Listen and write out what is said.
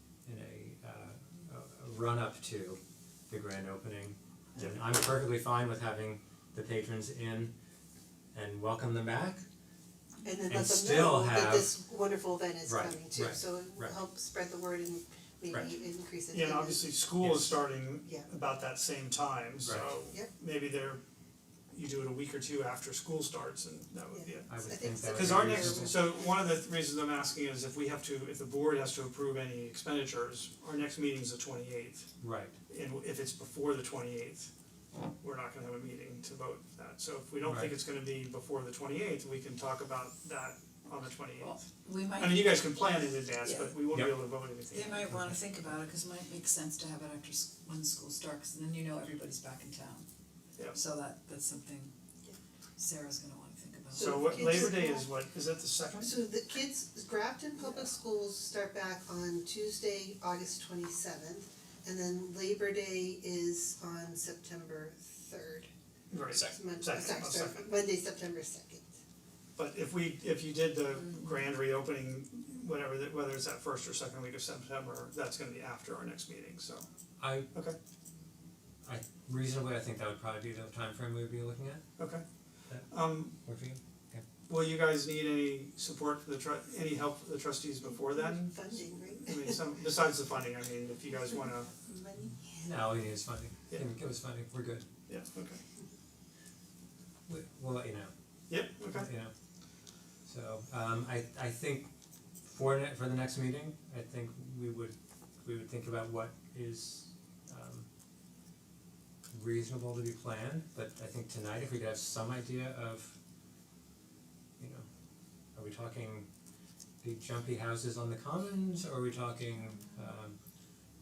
in a uh a- a run up to the grand opening. And I'm perfectly fine with having the patrons in and welcome them back. And and then let them still know that have- this wonderful event is Right, coming too, right, so it right. will help spread the word and maybe Right. increase attendance. Yeah, and obviously school Yes. is starting Yeah. about that same time, so Right. Yep. maybe they're, you do it a week or two after school starts and that would be Yeah. it. I would I think think so. that would Cause be our next, reasonable. so one of the reasons I'm asking is if we have to, if the board has to approve any expenditures, our next meeting's the twenty eighth. Right, And if it's before the twenty eighth, we're not gonna have a meeting to vote that, so if we don't Right. think it's gonna be before the twenty eighth, we can talk about that on the twenty eighth. Well, We I mean, might, you guys can plan in advance, Yeah. but we won't be Yep. able to vote anything. they might wanna think about it, cause it might make sense to have it after s- when school starts, and then you know everybody's back in town. Yeah. So that that's something Sarah's gonna wanna think about. So what Labor Day is what, is that the second? So the kids, Grafton Public Schools start back on Tuesday, August twenty seventh, and then Labor Day is on September third. Right. Mon- Second, sorry, oh, sorry, second. Monday, September second. But if we, if you did the grand reopening, whatever, that whether it's that first or second week of September, that's gonna be after our next meeting, so. I Okay. I reasonably I think that would probably be the time frame we would be looking at, Okay. Um, work for you? will you guys need any support for the tru- any help for the trustees before then? Funding, I mean, right? some, besides the funding, I mean, if you guys wanna, Money. No, it is funding, Yeah. give us funding, we're good, yeah, okay. we we'll let you know. Yep, okay, you know. So um I I think for ne- for the next meeting, I think we would we would think about what is um reasonable to be planned, but I think tonight if we could have some idea of you know, are we talking big jumpy houses on the commons or are we talking um uh,